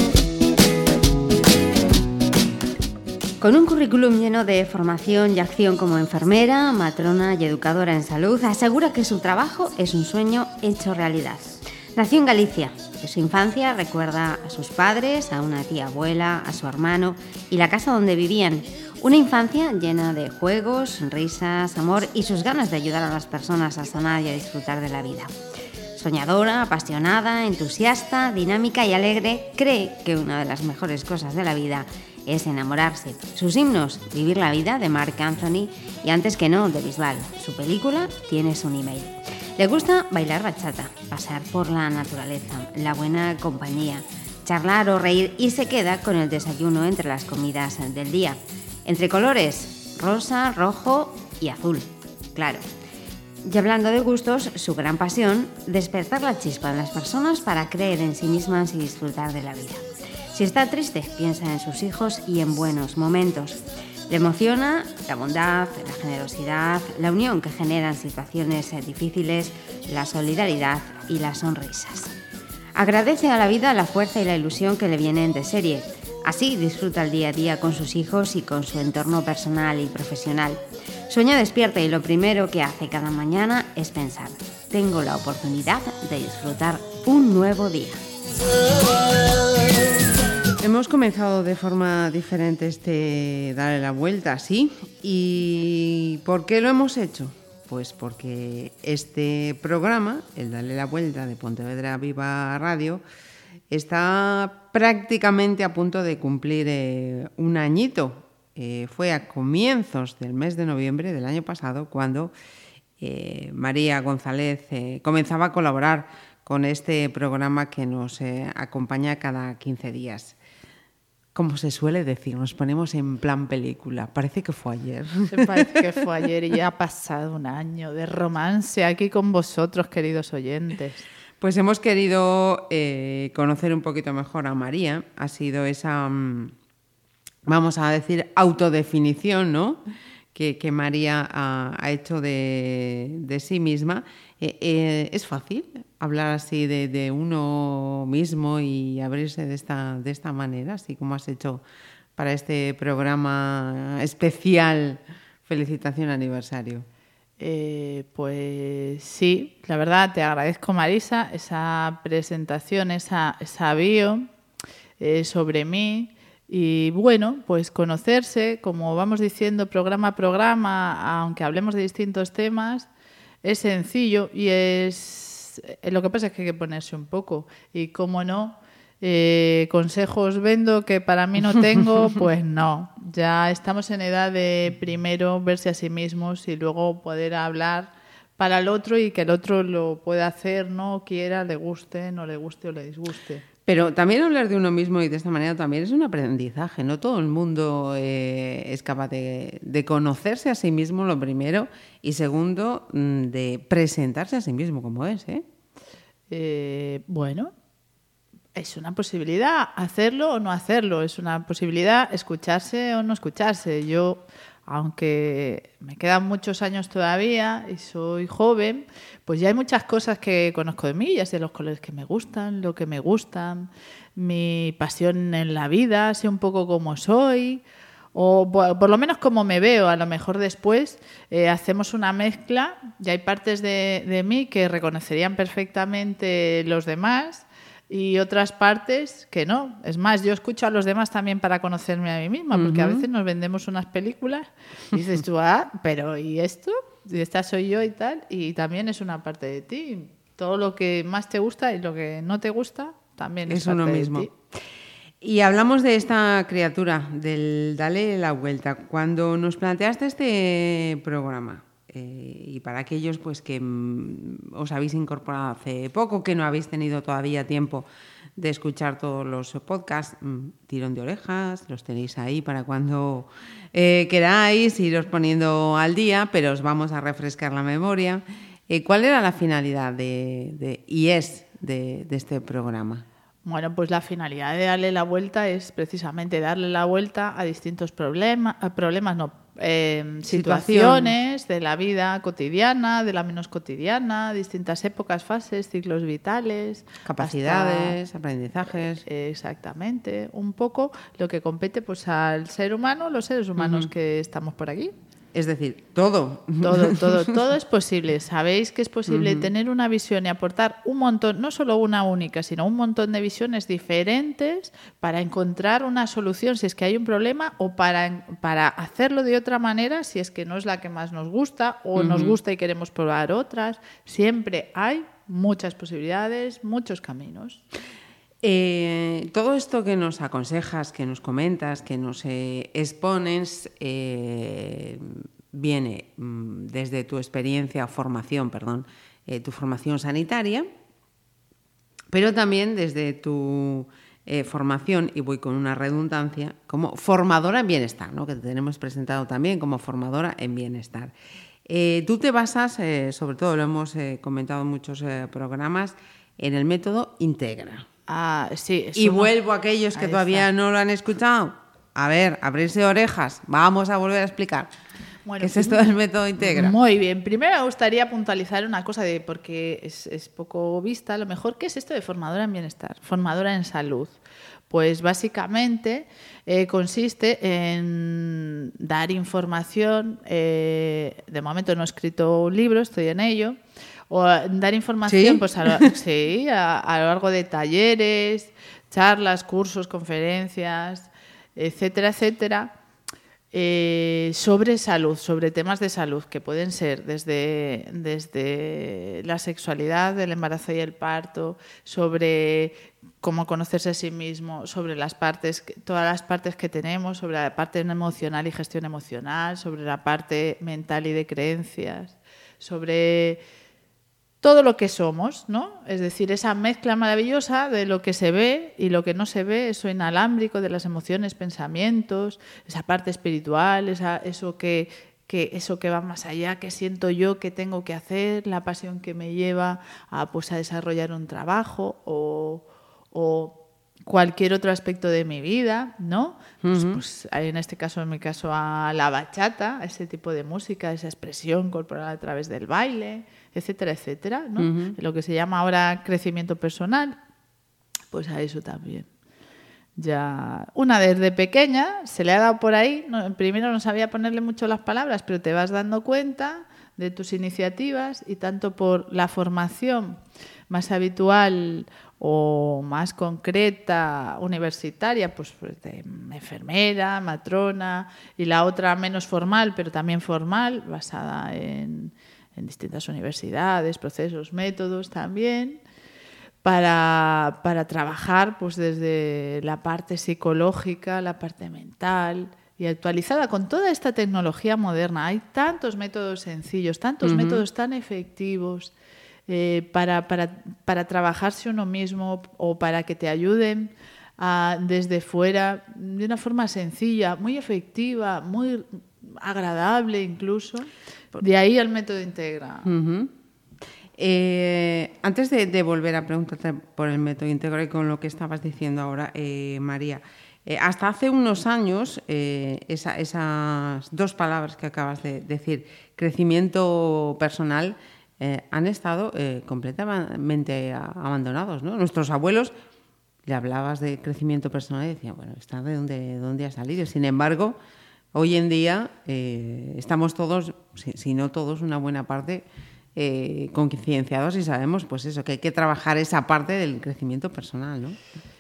Con un currículum lleno de formación y acción como enfermera, matrona y educadora en salud, asegura que su trabajo es un sueño hecho realidad. Nació en Galicia. De su infancia recuerda a sus padres, a una tía abuela, a su hermano y la casa donde vivían. Una infancia llena de juegos, risas, amor y sus ganas de ayudar a las personas a sanar y a disfrutar de la vida. Soñadora, apasionada, entusiasta, dinámica y alegre, cree que una de las mejores cosas de la vida es enamorarse. Sus himnos, Vivir la vida de Mark Anthony y antes que no, de Bisbal. Su película, Tienes un email. Le gusta bailar bachata, pasear por la naturaleza, la buena compañía, charlar o reír y se queda con el desayuno entre las comidas del día. Entre colores, rosa, rojo y azul. Claro. Y hablando de gustos, su gran pasión, despertar la chispa en las personas para creer en sí mismas y disfrutar de la vida. Si está triste, piensa en sus hijos y en buenos momentos. Le emociona la bondad, la generosidad, la unión que generan situaciones difíciles, la solidaridad y las sonrisas. Agradece a la vida la fuerza y la ilusión que le vienen de serie. Así disfruta el día a día con sus hijos y con su entorno personal y profesional. Sueña despierta y lo primero que hace cada mañana es pensar, tengo la oportunidad de disfrutar un nuevo día. Hemos comenzado de forma diferente este Darle la Vuelta, ¿sí? ¿Y por qué lo hemos hecho? Pues porque este programa, el Dale la Vuelta de Pontevedra Viva Radio, está prácticamente a punto de cumplir eh, un añito. Eh, fue a comienzos del mes de noviembre del año pasado cuando eh, María González comenzaba a colaborar con este programa que nos acompaña cada 15 días como se suele decir, nos ponemos en plan película. Parece que fue ayer. Parece que fue ayer y ya ha pasado un año de romance aquí con vosotros, queridos oyentes. Pues hemos querido eh, conocer un poquito mejor a María. Ha sido esa, mm, vamos a decir, autodefinición, ¿no? Que, María ha, hecho de, sí misma. Eh, eh, ¿Es fácil hablar así de, uno mismo y abrirse de esta, de esta manera, así como has hecho para este programa especial Felicitación Aniversario? Eh, pues sí, la verdad te agradezco Marisa esa presentación, esa, esa bio sobre mí y bueno, pues conocerse, como vamos diciendo programa a programa, aunque hablemos de distintos temas, es sencillo y es eh, lo que pasa es que hay que ponerse un poco. Y como no, eh, consejos vendo que para mí no tengo, pues no. Ya estamos en edad de primero verse a sí mismos y luego poder hablar para el otro y que el otro lo pueda hacer, no quiera, le guste, no le guste o le disguste. Pero también hablar de uno mismo y de esta manera también es un aprendizaje. No todo el mundo eh, es capaz de, conocerse a sí mismo, lo primero, y segundo, mm, de presentarse a sí mismo como es. ¿eh? Eh, bueno, es una posibilidad hacerlo o no hacerlo. Es una posibilidad escucharse o no escucharse. Yo aunque me quedan muchos años todavía y soy joven, pues ya hay muchas cosas que conozco de mí, ya sé los colores que me gustan, lo que me gustan, mi pasión en la vida, sé un poco cómo soy, o por, lo menos cómo me veo. A lo mejor después eh, hacemos una mezcla y hay partes de, de mí que reconocerían perfectamente los demás y otras partes que no. Es más, yo escucho a los demás también para conocerme a mí misma, porque a veces nos vendemos unas películas y dices tú, ah, pero ¿y esto? Y esta soy yo y tal, y también es una parte de ti. Todo lo que más te gusta y lo que no te gusta también es, uno mismo. Y hablamos de esta criatura, del Dale la vuelta. Cuando nos planteaste este programa, eh, y para aquellos pues que mm, os habéis incorporado hace poco, que no habéis tenido todavía tiempo de escuchar todos los podcasts, mm, tirón de orejas, los tenéis ahí para cuando eh, queráis iros poniendo al día, pero os vamos a refrescar la memoria. Eh, ¿Cuál era la finalidad de, y es de, de este programa? Bueno, pues la finalidad de darle la vuelta es precisamente darle la vuelta a distintos problemas, problemas no, eh, situaciones de la vida cotidiana, de la menos cotidiana, distintas épocas, fases, ciclos vitales. Capacidades, aprendizajes. Eh, exactamente. Un poco lo que compete pues al ser humano, los seres humanos que estamos por aquí. Es decir, todo. Todo, todo, todo es posible. Sabéis que es posible tener una visión y aportar un montón, no solo una única, sino un montón de visiones diferentes para encontrar una solución si es que hay un problema o para, para hacerlo de otra manera si es que no es la que más nos gusta o nos gusta y queremos probar otras. Siempre hay muchas posibilidades, muchos caminos. Eh, todo esto que nos aconsejas, que nos comentas, que nos eh, expones, eh, viene mm, desde tu experiencia, formación, perdón, tu formación sanitaria, pero también desde tu formación, y voy con una redundancia, como formadora en bienestar, que te tenemos presentado también como formadora en bienestar. tú te basas, sobre todo lo hemos comentado en muchos programas, en el método Integra. Ah, sí. Y vuelvo a aquellos que todavía no lo han escuchado. A ver, abrirse orejas. Vamos a volver a explicar. ¿Qué es esto del método Integra? Muy bien. Primero me gustaría puntualizar una cosa de porque es, poco vista. A lo mejor, ¿qué es esto de formadora en bienestar? Formadora en salud. Pues básicamente eh, consiste en dar información. Eh, de momento no he escrito un libro, estoy en ello o dar información pues a lo, sí, a, lo largo de talleres, charlas, cursos, conferencias, etcétera, etcétera, eh, sobre salud, sobre temas de salud, que pueden ser desde, desde la sexualidad, el embarazo y el parto, sobre cómo conocerse a sí mismo, sobre las partes, todas las partes que tenemos, sobre la parte emocional y gestión emocional, sobre la parte mental y de creencias, sobre todo lo que somos, ¿no? Es decir, esa mezcla maravillosa de lo que se ve y lo que no se ve, eso inalámbrico de las emociones, pensamientos, esa parte espiritual, esa, eso que, que, eso que va más allá, que siento yo que tengo que hacer, la pasión que me lleva a, pues, a desarrollar un trabajo o, cualquier otro aspecto de mi vida, ¿no? Pues, pues, en este caso, en mi caso, a la bachata, a ese tipo de música, esa expresión corporal a través del baile, etcétera, etcétera, ¿no? Lo que se llama ahora crecimiento personal, pues a eso también. Ya, una desde pequeña se le ha dado por ahí, primero no sabía ponerle mucho las palabras, pero te vas dando cuenta de tus iniciativas y tanto por la formación más habitual o más concreta, universitaria, pues, pues de enfermera, matrona, y la otra menos formal, pero también formal, basada en, en distintas universidades, procesos, métodos también, para, para, trabajar pues desde la parte psicológica, la parte mental y actualizada con toda esta tecnología moderna. Hay tantos métodos sencillos, tantos métodos tan efectivos eh, para, para, para, trabajarse uno mismo o para que te ayuden a, desde fuera de una forma sencilla, muy efectiva, muy agradable incluso. De ahí el método integra. Eh, antes de, volver a preguntarte por el método integra y con lo que estabas diciendo ahora, eh, María, eh, hasta hace unos años esas dos palabras que acabas de decir, crecimiento personal, han estado completamente abandonados. ¿no? Nuestros abuelos le hablabas de crecimiento personal y decían, bueno, ¿está de dónde, de dónde ha salido? Sin embargo, Hoy en día eh, estamos todos, si, no todos, una buena parte, eh, concienciados y sabemos pues eso, que hay que trabajar esa parte del crecimiento personal, ¿no?